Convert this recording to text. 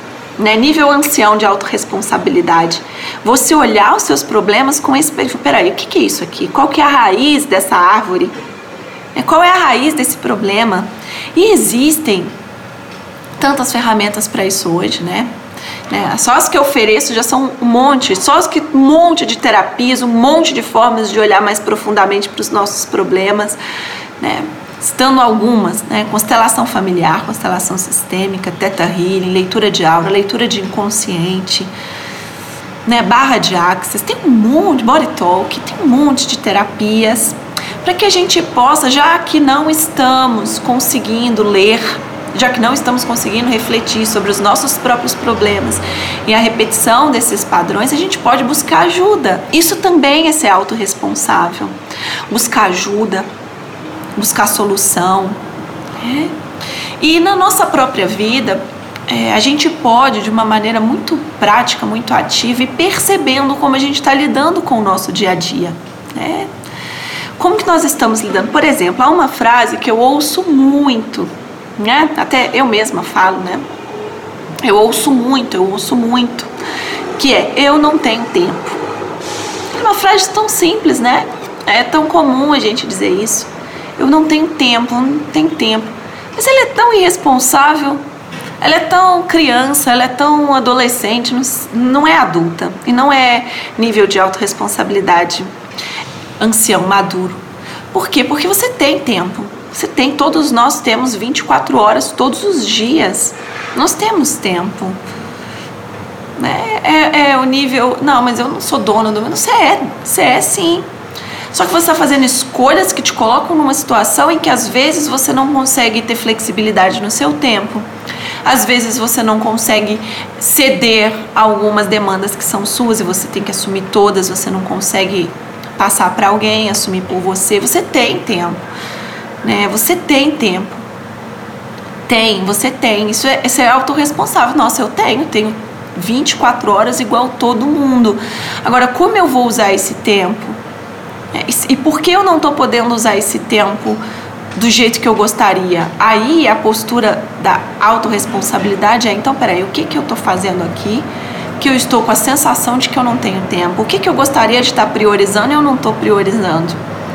né, nível ancião de autorresponsabilidade. Você olhar os seus problemas com esse. Peraí, o que, que é isso aqui? Qual que é a raiz dessa árvore? É, qual é a raiz desse problema? E existem tantas ferramentas para isso hoje, né? né? Só as que eu ofereço já são um monte, só as que um monte de terapias, um monte de formas de olhar mais profundamente para os nossos problemas, né? Citando algumas, né? Constelação familiar, constelação sistêmica, teta healing, leitura de aura, leitura de inconsciente, né? Barra de axis, tem um monte, body talk, tem um monte de terapias para que a gente possa, já que não estamos conseguindo ler, já que não estamos conseguindo refletir sobre os nossos próprios problemas e a repetição desses padrões, a gente pode buscar ajuda. Isso também é ser autorresponsável. Buscar ajuda, buscar solução. É. E na nossa própria vida, é, a gente pode, de uma maneira muito prática, muito ativa, e percebendo como a gente está lidando com o nosso dia a dia. Né? Como que nós estamos lidando? Por exemplo, há uma frase que eu ouço muito, né? Até eu mesma falo, né? Eu ouço muito, eu ouço muito, que é eu não tenho tempo. É uma frase tão simples, né? É tão comum a gente dizer isso. Eu não tenho tempo, não tenho tempo. Mas ela é tão irresponsável, ela é tão criança, ela é tão adolescente, não é adulta e não é nível de autorresponsabilidade ancião, maduro. Por quê? Porque você tem tempo. Você tem, todos nós temos 24 horas todos os dias. Nós temos tempo. É, é, é o nível. Não, mas eu não sou dono do. Você é, você é sim. Só que você está fazendo escolhas que te colocam numa situação em que às vezes você não consegue ter flexibilidade no seu tempo. Às vezes você não consegue ceder a algumas demandas que são suas e você tem que assumir todas, você não consegue passar para alguém, assumir por você. Você tem tempo, né? Você tem tempo. Tem, você tem. Isso é, isso é autorresponsável. Nossa, eu tenho, tenho 24 horas igual todo mundo. Agora, como eu vou usar esse tempo? É, e por que eu não estou podendo usar esse tempo do jeito que eu gostaria? Aí a postura da autorresponsabilidade é: então, peraí, o que, que eu estou fazendo aqui? que eu estou com a sensação de que eu não tenho tempo? O que, que eu gostaria de estar priorizando e eu não estou priorizando?